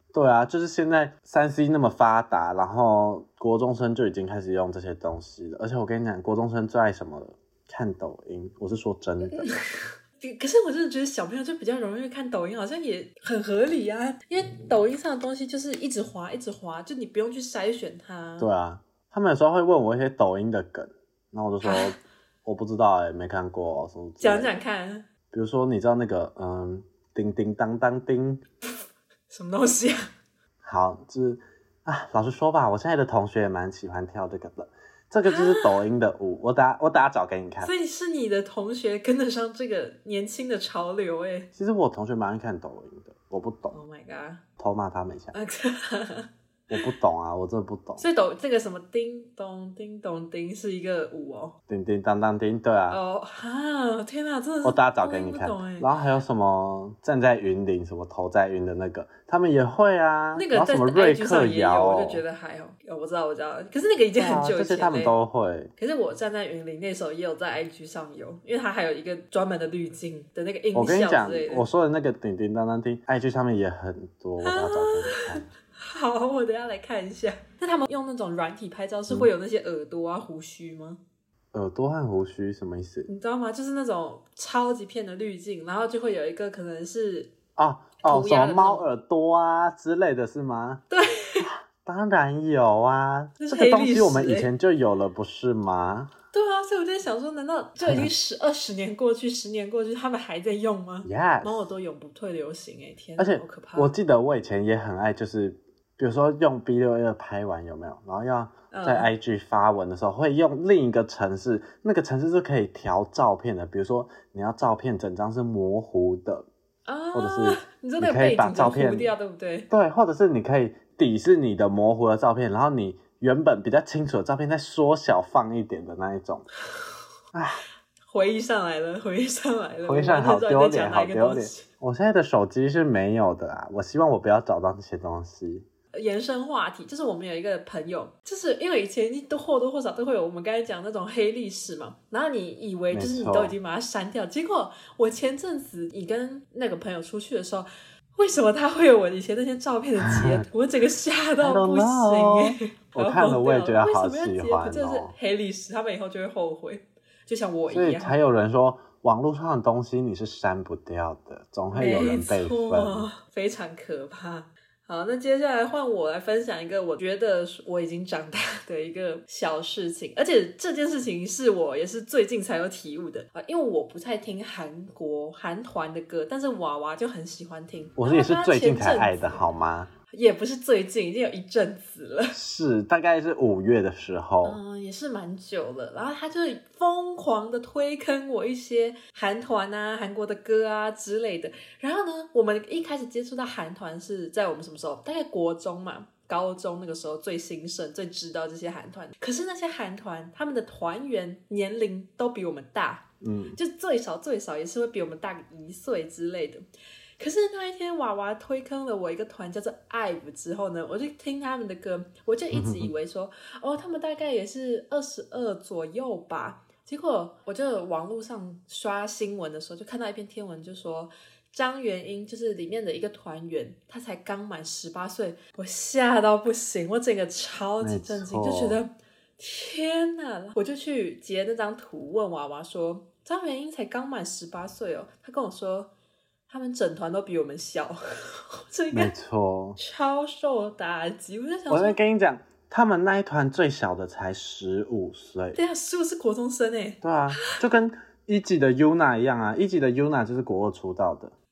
对啊，就是现在三 C 那么发达，然后国中生就已经开始用这些东西了。而且我跟你讲，国中生最爱什么了？看抖音，我是说真 的。比可是我真的觉得小朋友就比较容易看抖音，好像也很合理啊。因为抖音上的东西就是一直滑，一直滑，就你不用去筛选它。对啊，他们有时候会问我一些抖音的梗，然后我就说我不知道哎、没看过、什么之类啊讲的。讲看，比如说，你知道那个嗯，叮叮当当叮，什么 东西啊？好，就是啊，老实说吧，我现在的同学也蛮喜欢跳这个的。这个就是抖音的舞，我打我打找给你看。所以是你的同学跟得上这个年轻的潮流哎、其实我同学蛮爱看抖音的，我不懂， Oh my god！偷骂他们一下。啊我不懂啊，我真的不懂。 所以抖这个什么叮咚叮咚叮是一个舞哦。叮叮当当叮，对啊，哦哈！天哪，真的是我打找给你看不懂哎。然后还有什么站在云顶，什么头在云的那个，他们也会啊。那然个后在什么瑞 IG 克上也有，摇，我就觉得还好。哦，我知道，我知道，可是那个已经对很啊，久这以些前他们嘞。都会。可是我站在云林那时候也有在 IG 上有，因为它还有一个专门的滤镜的那个音我跟你效讲之类，的。我说的那个叮叮当当叮，IG 上面也很多，我打找给你啊看。好，我等一下来看一下。那他们用那种软体拍照是会有那些耳朵啊、胡须吗？耳朵和胡须什么意思？你知道吗？就是那种超级片的滤镜，然后就会有一个可能是哦哦， 涂什鸦的那种么猫耳朵啊之类的是吗？ 对啊，当然有啊，这这是个东黑历西史我们以欸前就有了，不是吗？对啊，所以我在想说，难道就已经十二十年过去，十年过去，他们还在用吗？ Yes，猫耳朵永不退流行哎、天哪，而且好可怕！我记得我以前也很爱，就是比如说用 B 六 A 拍完有没有，然后要在嗯 IG 发文的时候，会用另一个城市，那个城市是可以调照片的，比如说你要照片整张是模糊的，啊，或者是你知道那个你可以背把景照全糊片掉，对不对？对，或者是你可以抵制你的模糊的照片，然后你原本比较清楚的照片再缩小放一点的那一种，回忆上来了，回忆上来了，回想好我完全丢知道脸，你在讲哪好一个丢东脸西。我现在的手机是没有的啊，我希望我不要找到这些东西。延伸话题，就是我们有一个朋友，就是因为以前你都或多或少都会有我们刚才讲那种黑历史嘛，然后你以为就是你没错都已经把它删掉，结果我前阵子你跟那个朋友出去的时候。为什么他会有我以前那些照片的截图？我整个吓到 I don't 不行、欸！ know 我看了我也觉得好为什么要喜截欢图？就是哦黑历史，他们以后就会后悔，就像我所一以样。才有人说，网络上的东西你是删不掉的，总会有人备份。没错， 非常可怕。好，那接下来换我来分享一个我觉得我已经长大的一个小事情，而且这件事情是我也是最近才有体悟的啊、因为我不太听韩国韩团的歌，但是娃娃就很喜欢听。我也是然后他最近才前阵爱的，子好吗？也不是最近，已经有一阵子了。是，大概是五月的时候，嗯，也是蛮久了。然后他就是疯狂的推坑我一些韩团啊、韩国的歌啊之类的。然后呢，我们一开始接触到韩团是在我们什么时候？大概国中嘛。高中那个时候最兴盛，最知道这些韩团。可是那些韩团，他们的团员年龄都比我们大，嗯，就最少最少也是会比我们大个一岁之类的。可是那一天，娃娃推坑了我一个团叫做 IVE 之后呢，我就听他们的歌，我就一直以为说，哦，他们大概也是二十二左右吧。结果我就网络上刷新闻的时候，就看到一篇天文，就说张元英就是里面的一个团员，他才刚满十八岁，我吓到不行，我整个超级震惊，没就错觉得天哪！我就去截那张图，问娃娃说：“张元英才刚满十八岁哦。”他跟我说，他们整团都比我们小， 我这没个错。超受打击。我在想我在说，跟你讲，他们那一团最小的才十五岁，对啊，是不是国中生哎？对啊，就跟一级的 UNA 一样啊，一级的 UNA 就是国二出道的，